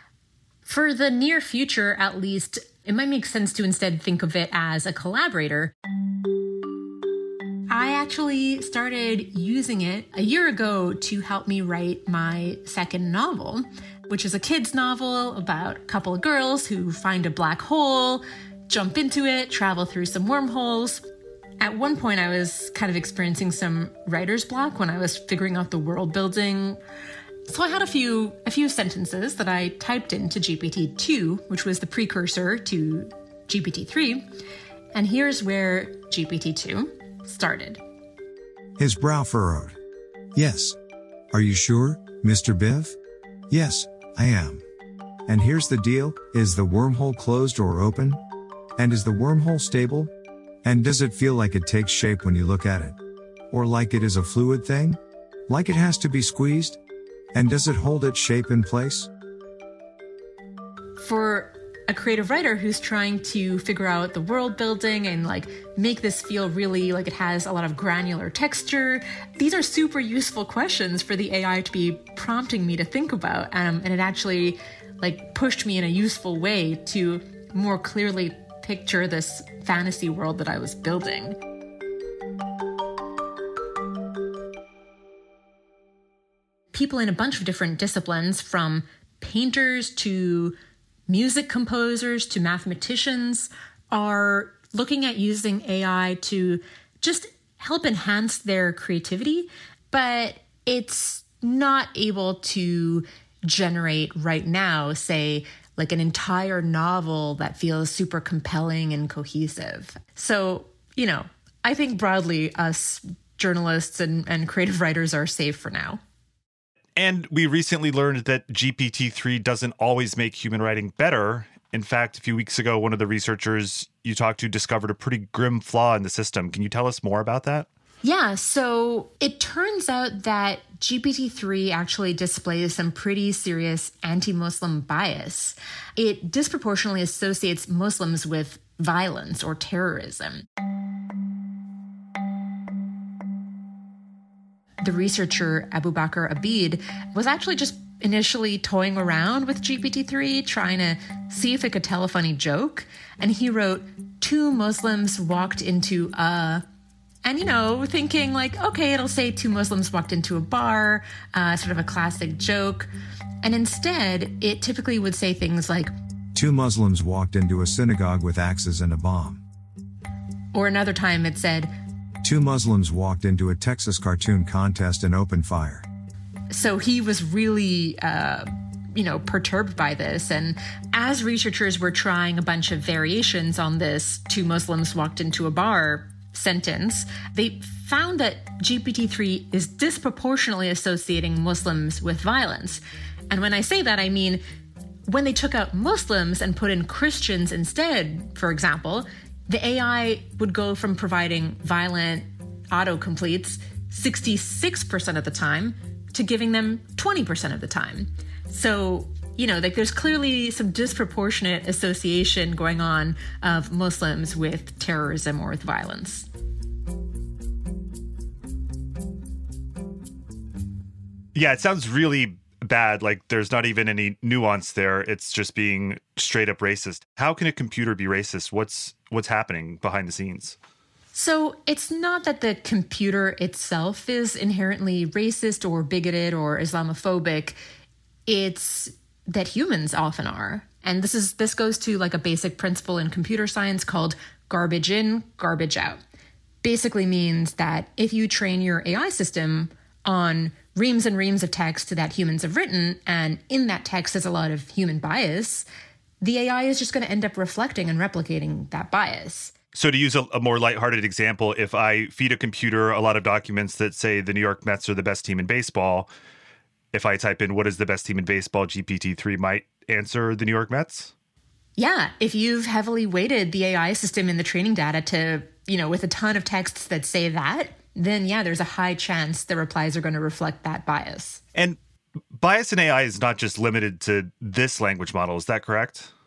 for the near future, at least, it might make sense to instead think of it as a collaborator. I actually started using it a year ago to help me write my second novel, which is a kid's novel about a couple of girls who find a black hole, jump into it, travel through some wormholes, at one point, I was kind of experiencing some writer's block when I was figuring out the world building. So I had a few a few sentences that I typed into GPT-2, which was the precursor to GPT-3. And here's where GPT-2 started. His brow furrowed. Yes. Are you sure, Mr. Biv? Yes, I am. And here's the deal is the wormhole closed or open? And is the wormhole stable? And does it feel like it takes shape when you look at it? Or like it is a fluid thing? Like it has to be squeezed? And does it hold its shape in place? For a creative writer who's trying to figure out the world building and like make this feel really like it has a lot of granular texture. These are super useful questions for the AI to be prompting me to think about. Um, and it actually like pushed me in a useful way to more clearly picture this fantasy world that I was building. People in a bunch of different disciplines, from painters to music composers to mathematicians, are looking at using AI to just help enhance their creativity, but it's not able to generate right now, say, like an entire novel that feels super compelling and cohesive. So, you know, I think broadly, us journalists and, and creative writers are safe for now. And we recently learned that GPT 3 doesn't always make human writing better. In fact, a few weeks ago, one of the researchers you talked to discovered a pretty grim flaw in the system. Can you tell us more about that? Yeah, so it turns out that GPT 3 actually displays some pretty serious anti Muslim bias. It disproportionately associates Muslims with violence or terrorism. The researcher Abubakar Abid was actually just initially toying around with GPT 3, trying to see if it could tell a funny joke. And he wrote, Two Muslims walked into a and you know thinking like okay it'll say two muslims walked into a bar uh, sort of a classic joke. And instead it typically would say things like two muslims walked into a synagogue with axes and a bomb. Or another time it said two muslims walked into a texas cartoon contest and opened fire. So he was really uh, you know perturbed by this. And as researchers were trying a bunch of variations on this two muslims walked into a bar sentence, they found that GPT 3 is disproportionately associating Muslims with violence. And when I say that, I mean when they took out Muslims and put in Christians instead, for example, the AI would go from providing violent autocompletes 66% of the time to giving them 20% of the time. So you know, like there's clearly some disproportionate association going on of Muslims with terrorism or with violence. Yeah, it sounds really bad. Like there's not even any nuance there. It's just being straight up racist. How can a computer be racist? What's what's happening behind the scenes? So it's not that the computer itself is inherently racist or bigoted or Islamophobic. It's that humans often are. And this is this goes to like a basic principle in computer science called garbage in, garbage out. Basically means that if you train your AI system on reams and reams of text that humans have written and in that text is a lot of human bias, the AI is just going to end up reflecting and replicating that bias. So, to use a, a, more lighthearted example, if I feed a computer a lot of documents that say the New York Mets are the best team in baseball, if I type in what is the best team in baseball, GPT-3 might answer the New York Mets? Yeah, if you've heavily weighted the AI system in the training data to, you know, with a ton of texts that say that, then yeah, there's a high chance the replies are going to reflect that bias. And bias in AI is not just limited to this language model, is that correct?